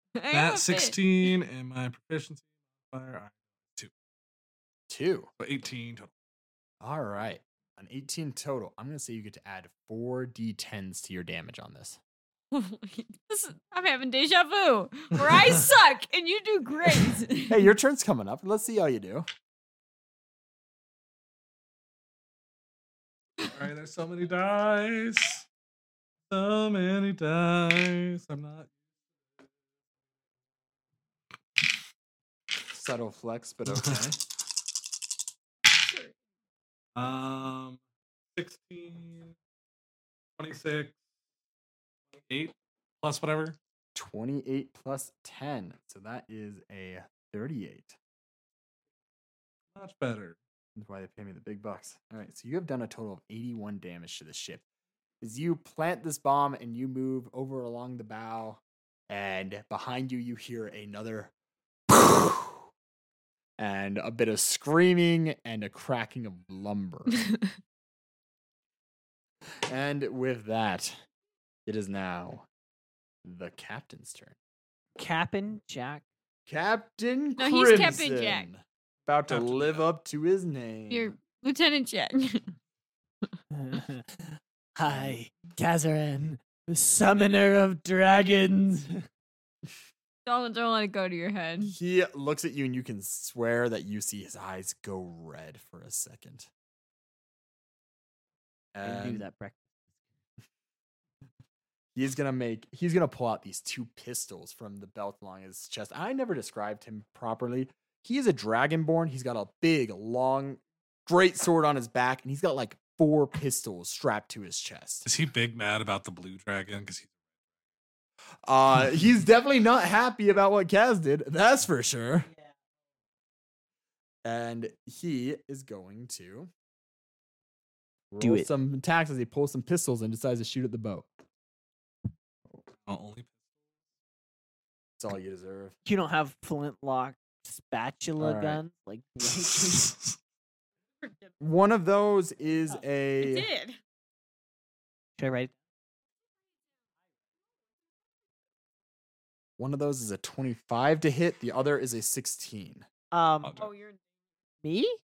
I am a That fish. 16 and my proficiency modifier Two. I- 18 total. All right. An 18 total. I'm going to say you get to add four d10s to your damage on this. Oh This is- I'm having deja vu where I suck and you do great. Hey, your turn's coming up. Let's see how you do. All right, there's so many dice. So many dice. I'm not. Subtle flex, but okay. Um, 16, 26, 8, plus whatever. 28 plus 10. So that is a 38. Much better. That's why they pay me the big bucks. All right, so you have done a total of 81 damage to the ship. As you plant this bomb and you move over along the bow, and behind you, you hear another and a bit of screaming and a cracking of lumber. and with that, it is now the captain's turn. Cap'n Jack. Captain No, Crimson. he's Captain Jack. About to Captain live Jack. up to his name. You're Lieutenant Jack. Hi, Kazarin, the summoner of dragons. don't don't let it go to your head. He looks at you, and you can swear that you see his eyes go red for a second. I knew And that breakfast. he's gonna make he's gonna pull out these two pistols from the belt along his chest. I never described him properly. He is a dragonborn. He's got a big, long, great sword on his back, and he's got like four pistols strapped to his chest. Is he big mad about the blue dragon? Because he Uh, he's definitely not happy about what Kaz did. That's for sure. And he is going to Do roll it. some attacks as he pulls some pistols and decides to shoot at the boat. I'll only That's all you deserve. You don't have flintlock spatula Alright. guns like. One of those is I a did. Should I write? One of those is a 25 to hit, the other is a 16. Um, do- Oh, you're me?